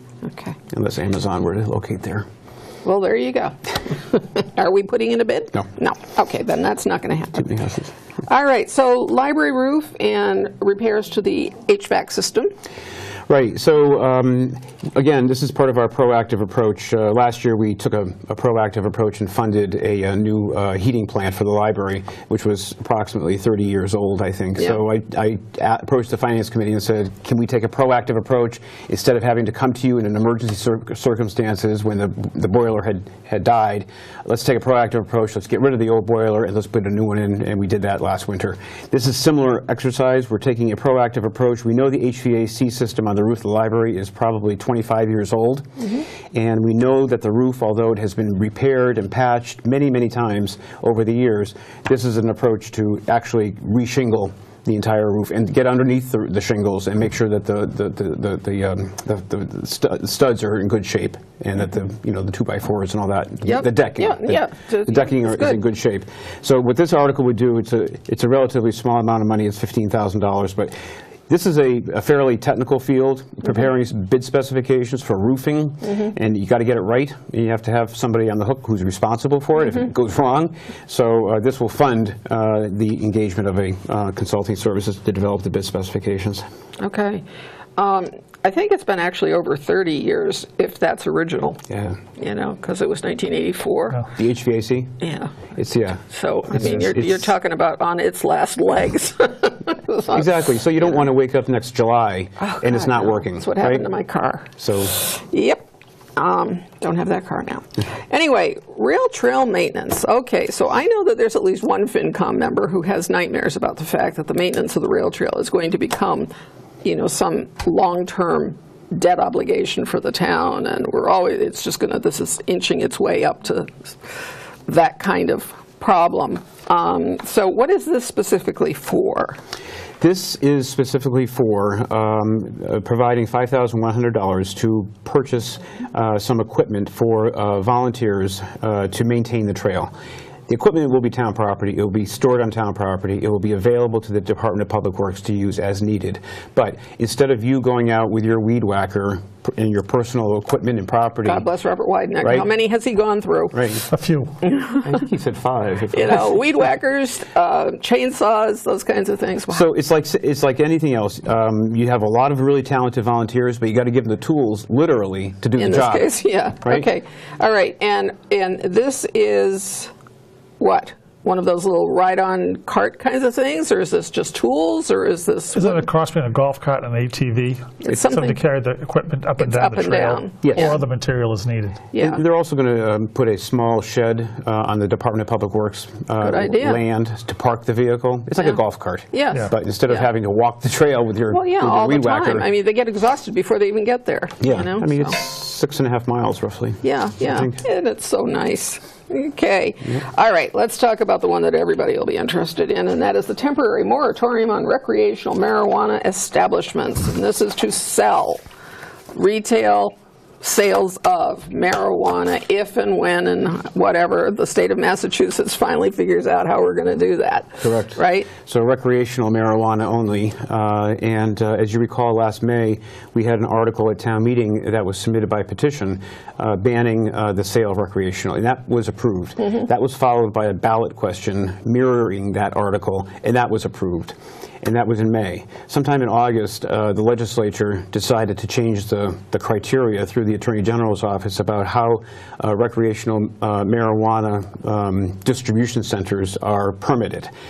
okay. unless Amazon were to locate there. Well, there you go. Are we putting in a bid? No. No, okay, then that's not going to happen. Big houses. All right, so library roof and repairs to the HVAC system. Right, so um, again, this is part of our proactive approach. Uh, Last year, we took a a proactive approach and funded a uh, new uh, heating plant for the library, which was approximately 30 years old, I think. Yeah. So I I a- approached the finance committee and said, can we take a proactive approach instead of having to come to you in an emergency cir- circumstances when the the boiler had had died? Let's take a proactive approach, let's get rid of the old boiler and let's put a new one in, and we did that last winter. This is similar exercise, we're taking a proactive approach. We know the HVAC system on the roof of the library is probably 25 years old, and we know that the roof, although it has been repaired and patched many, many times over the years, this is an approach to actually reshingle the entire roof and get underneath the the shingles and make sure that the, the, the- the, the, um, the- the stu- studs are in good shape and that the, you know, the two-by-fours and all that, Yep. the decking. Yeah, the- yeah. The decking are- It's is in good. good shape. So what this article would do, it's a, it's a relatively small amount of money, it's $15,000, but this is a a fairly technical field, preparing Mm-hmm. s- bid specifications for roofing, and you got to get it right, and you have to have somebody on the hook who's responsible for it if Mm-hmm. it goes wrong. So uh, this will fund uh, the engagement of a uh, consulting services to develop the bid specifications. Okay. Um, I think it's been actually over 30 years, if that's original, Yeah. you know, because it was 1984. The HVAC, Yeah. it's, yeah. So, I It's- mean, you're, it's- you're talking about on its last legs. Exactly, so you don't want to wake up next July and it's Oh. God, not no. working, That's what happened right? to my car. So, Yep. Um, don't have that car now. Anyway, rail trail maintenance. Okay, so I know that there's at least one FinCom member who has nightmares about the fact that the maintenance of the rail trail is going to become, you know, some long-term debt obligation for the town, and we're always, it's just gonna, this is inching its way up to that kind of problem. Um, so what is this specifically for? This is specifically for um, uh, providing $5,100 to purchase uh, some equipment for uh, volunteers uh, to maintain the trail. The equipment will be town property, it will be stored on town property, it will be available to the Department of Public Works to use as needed. But instead of you going out with your weed whacker and your personal equipment and property. God bless Robert Wydeneck. Mm. Right. How many has he gone through? Right, A few. Mm-hmm. I think he said five. if- you know, weed whackers, uh, chainsaws, those kinds of things. So it's like it's like anything else. Um, you have a lot of really talented volunteers, but you got to give them the tools, literally, to do in this the job. case, yeah. Right? Okay. All right. And and this is what one of those little ride-on cart kinds of things, or is this just tools, or is this Is that a cross between a golf cart and an ATV? It's Something to something- carry the equipment up and It's down up the and trail? down. Yes. Or other material is needed? yeah? And They're also going to um, put a small shed uh, on the Department of Public Works uh, Good idea. land to park the vehicle. It's like Yeah. a golf cart. Yes. Yeah. But instead of Yeah. having to walk the trail with your, Well, yeah, with your all the weed time. whacker. I mean, they get exhausted before they even get there. yeah. You know? I mean, so. it's six and a half miles roughly. Yeah, yeah. think. And it's so nice. Okay. All right, let's talk about the one that everybody will be interested in, and that is the temporary moratorium on recreational marijuana establishments. And this is to sell retail sales of marijuana if and when and whatever the state of Massachusetts finally figures out how we're going to do that. Correct. Right? So recreational marijuana only. uh, And uh, as you recall, last May, we had an article at town meeting that was submitted by petition uh, banning uh, the sale of recreational, and that was approved. That was followed by a ballot question mirroring that article, and that was approved. And that was in May. Sometime in August, uh, the legislature decided to change the the criteria through the Attorney General's office about how uh, recreational uh, marijuana um, distribution centers are permitted.